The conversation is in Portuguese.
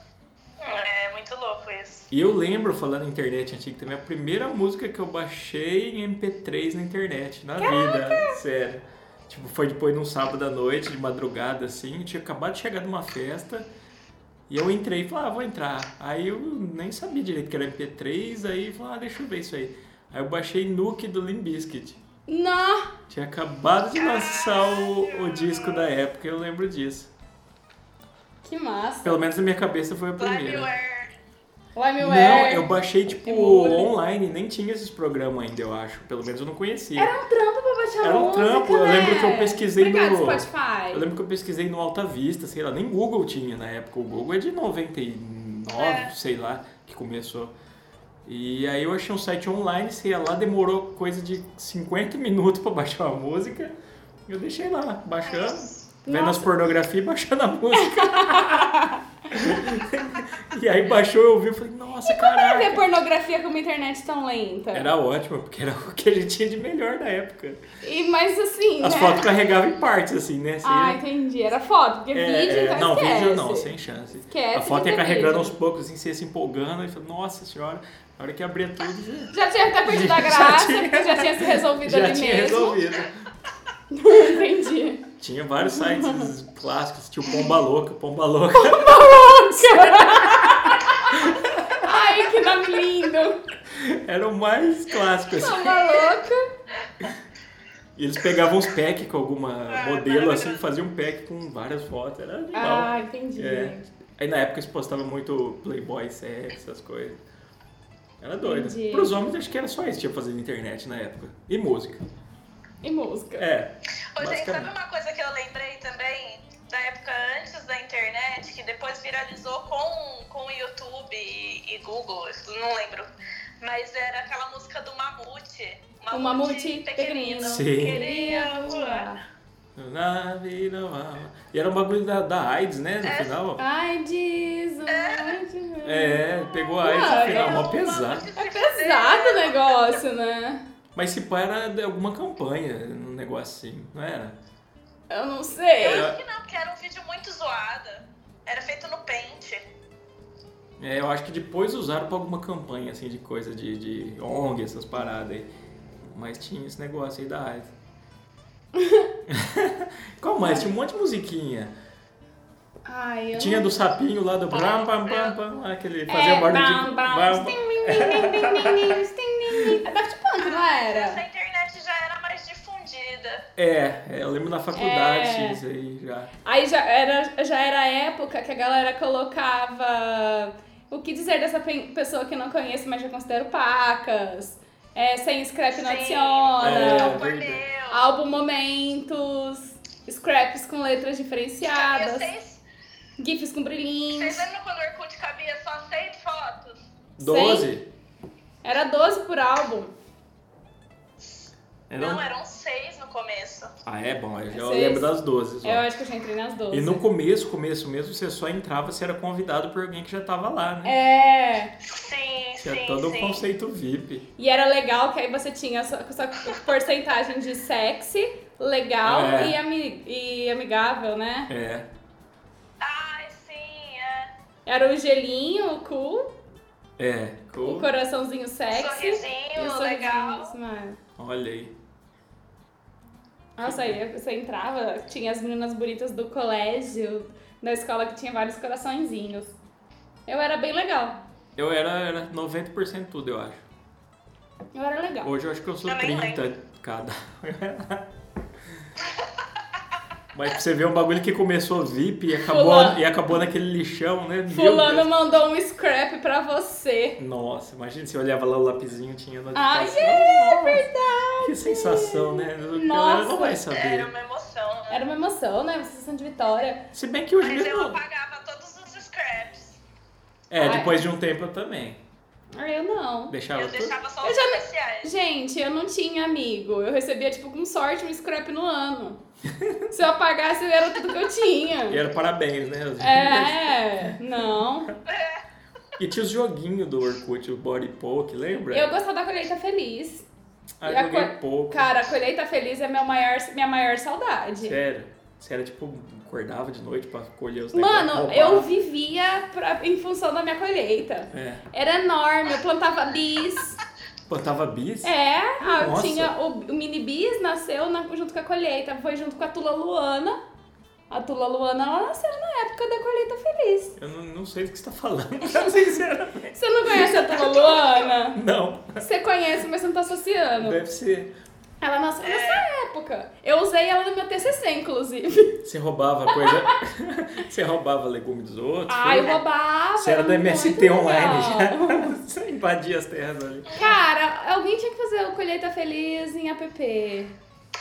É muito louco isso. E eu lembro, falando em internet antiga também, a primeira música que eu baixei em MP3 na internet, na vida, sério. Tipo, foi depois num sábado à noite, de madrugada, assim, eu tinha acabado de chegar de uma festa, e eu entrei e falei, ah, vou entrar. Aí eu nem sabia direito que era MP3, aí eu falei, ah, deixa eu ver isso aí. Aí eu baixei Nuke do Limp Bizkit. Nó! Tinha acabado de lançar o, o disco da época, eu lembro disso. Que massa! Pelo menos na minha cabeça foi a primeira. Liveware. Limeware! Não, eu baixei tipo Emule. online, nem tinha esses programas ainda, eu acho. Pelo menos eu não conhecia. Era um trampo pra baixa Era um música, trampo, eu né? lembro que eu pesquisei Obrigada, no- Spotify. Eu lembro que eu pesquisei no Alta Vista, sei lá, nem Google tinha na época. O Google é de 99, É. sei lá, que começou. E aí eu achei um site online, sei lá, demorou coisa de 50 minutos pra baixar a música. Eu deixei lá, baixando, vendo as Nossa. pornografias e baixando a música. e aí baixou, eu ouvi e falei, nossa, Como é ver caraca. pornografia com uma internet tão lenta? Era ótimo, porque era o que a gente tinha de melhor na época. E, mas assim, As né? fotos carregavam em partes, assim, né? Você Ah, ia- entendi. Era foto, porque É, vídeo, é, então não, esquece. vídeo não, sem chance. Esquece a foto de ia ter carregando vídeo. aos poucos, assim, você ia se empolgando e falando, nossa senhora, na hora que abria tudo já, Já tinha até perdido Já a graça, tinha- porque já tinha se resolvido já ali tinha mesmo. resolvido. entendi. Tinha vários sites clássicos, tinha o Pomba Louca, Pomba Louca. Ai, que nome lindo. Era o mais clássico, assim. Toma louca. E eles pegavam uns packs com alguma Ah, modelo, assim, maravilhoso. faziam um pack com várias fotos, era legal. Ah, entendi. É. Aí na época eles postavam muito Playboy, sexo, essas coisas. Era doido. Entendi. Pros homens acho que era só isso que tinha fazer na internet na época. E música. E música. É. Ô, gente, sabe basicamente. uma coisa que eu lembrei também da época antes da internet, que depois viralizou com, com o YouTube e, e Google, isso não lembro. Mas era aquela música do Mamute. O Mamute Pequenino. Sim. Queria voar. Na vida, mano. E era um bagulho da, da AIDS, né? É. No final. Ai, diz o- ai, diz o- É, pegou a Ah, AIDS Mano, no final, mó O pesado. um Mamute se É fudeu. pesado o negócio, né? Mas se pá, era de alguma campanha, um negócio assim, não era? Eu não sei. Eu acho que não, porque era um vídeo muito zoado. Era feito no Paint. É, eu acho que depois usaram pra alguma campanha, assim, de coisa de, de ONG, essas paradas aí. Mas tinha esse negócio aí da AIDS. Qual mais? Tinha um monte de musiquinha. Ai, eu Ah, Tinha do sapinho lá do pam pam pam pam, aquele fazia é, barulho bam, de bam, sting, ling, ling, ling, ling, ling, sting, ling, ling. É Daft Punk, não Essa era? internet já era mais difundida. É, é, eu lembro na faculdade É. tinha isso aí já. Aí já era, já era a época que a galera colocava... O que dizer dessa pe- pessoa que eu não conheço, mas já considero pacas. É, sem scrap não Sim. adiciona. Não É, verdade. perdeu. Álbum Momentos. Scraps com letras diferenciadas. Vocês GIFs com vocês brilhinhos. lembram quando o Orkut cabia só seis fotos? Doze? Era 12 por álbum. Era um- Não, eram seis no começo. Ah, é bom, eu já é. Seis. É, lembro das 12. só. Eu acho que eu já entrei nas 12. E no começo, começo mesmo, você só entrava se era convidado por alguém que já tava lá, né? É, Sim, Tinha sim, todo sim. o conceito VIP. e era legal que aí você tinha sua, sua porcentagem de sexy, legal É. e, ami- e amigável, né? É. Ai, sim, é. Era o gelinho, o cu, É. o Cool. coraçãozinho sexy. e o Sorrisinho, legal. sorrisinho, isso, mano. Olha aí. Nossa, aí você entrava, tinha as meninas bonitas do colégio, da escola que tinha vários coraçõezinhos. Eu era bem legal. Eu era, era 90% tudo, eu acho. Eu era legal. Hoje eu acho que eu sou Eu nem 30 cada. Mas pra você ver um bagulho que começou VIP e acabou, Fulano. e acabou naquele lixão, né? Meu Fulano Deus. mandou um scrap pra você. Nossa, imagina se eu olhava lá o lapizinho tinha Ai, notificação. é verdade. Que sensação, né? A galera não vai saber. Era uma emoção, né? Era uma emoção, né? Uma sensação de vitória. Se bem que hoje Mas eu mesmo. apagava todos os scraps. É, Ai. depois de um tempo eu também. Ah, Eu não. Deixava Eu tudo. deixava só Eu os já- especiais. Gente, eu não tinha amigo. Eu recebia, tipo, com sorte, um scrap no ano. Se eu apagasse, era tudo que eu E tinha. era parabéns, né? Os dias. É, não. E tinha os joguinhos do Orkut, o Body Poke, lembra? Eu gostava da colheita feliz. Ah, eu joguei aco- pouco. Cara, a colheita feliz é meu maior, minha maior saudade. Sério. Você era tipo, acordava de noite pra colher os Mano, negócios, eu roubava. vivia pra- em função da minha colheita. É. Era enorme, eu plantava bis. Plantava bis? É, ah, Nossa. tinha o, o mini bis nasceu na- junto com a colheita, foi junto com a Tula Luana. A Tula Luana ela nasceu na época da colheita feliz. Eu não, não sei do que você tá falando, sinceramente. Você não conhece a Tula Luana? Não, Você conhece, mas você não tá associando. deve ser. Ela nasceu É. nessa época. Eu usei ela no meu TCC, inclusive. Você roubava coisa. você roubava legume dos outros. Ai, foi? eu roubava. Você era do muito MST online legal. já. Você invadia as terras ali. Cara, alguém tinha que fazer o colheita feliz em app. É,